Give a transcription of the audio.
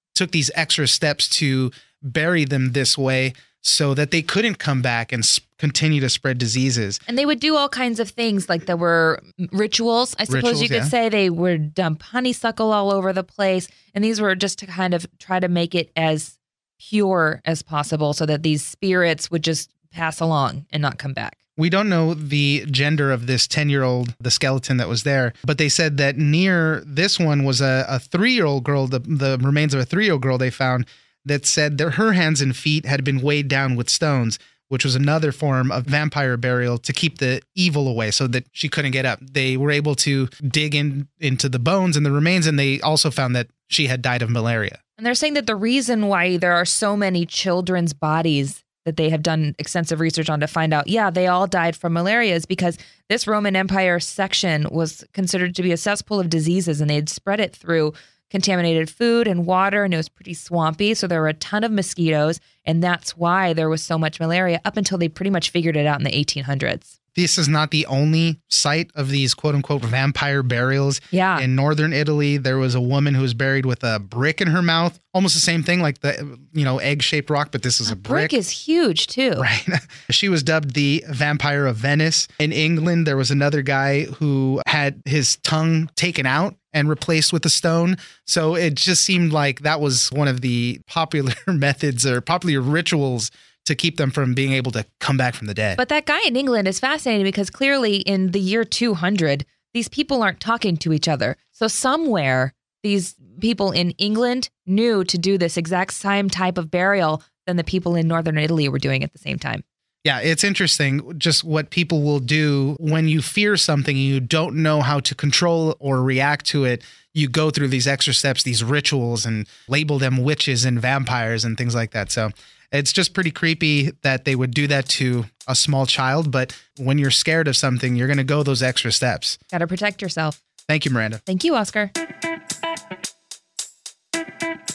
took these extra steps to bury them this way so that they couldn't come back and continue to spread diseases. And they would do all kinds of things, like there were rituals. I suppose rituals, you could yeah. say they would dump honeysuckle all over the place, and these were just to kind of try to make it as pure as possible, so that these spirits would just pass along and not come back. We don't know the gender of this 10 year old, the skeleton that was there, but they said that near this one was a, a three year old girl, the, the remains of a three year old girl they found that said that her hands and feet had been weighed down with stones, which was another form of vampire burial to keep the evil away so that she couldn't get up. They were able to dig in into the bones and the remains, and they also found that she had died of malaria. And they're saying that the reason why there are so many children's bodies that they have done extensive research on to find out, yeah, they all died from malaria is because this Roman Empire section was considered to be a cesspool of diseases and they had spread it through contaminated food and water and it was pretty swampy. So there were a ton of mosquitoes. And that's why there was so much malaria up until they pretty much figured it out in the 1800s this is not the only site of these quote unquote vampire burials. Yeah. In northern Italy, there was a woman who was buried with a brick in her mouth. Almost the same thing, like the you know egg shaped rock, but this is a, a brick. brick. is huge too. Right. she was dubbed the Vampire of Venice. In England, there was another guy who had his tongue taken out and replaced with a stone. So it just seemed like that was one of the popular methods or popular rituals to keep them from being able to come back from the dead. But that guy in England is fascinating because clearly in the year 200, these people aren't talking to each other. So somewhere these people in England knew to do this exact same type of burial than the people in northern Italy were doing at the same time. Yeah, it's interesting just what people will do when you fear something and you don't know how to control or react to it. You go through these extra steps, these rituals, and label them witches and vampires and things like that. So it's just pretty creepy that they would do that to a small child. But when you're scared of something, you're going to go those extra steps. Got to protect yourself. Thank you, Miranda. Thank you, Oscar.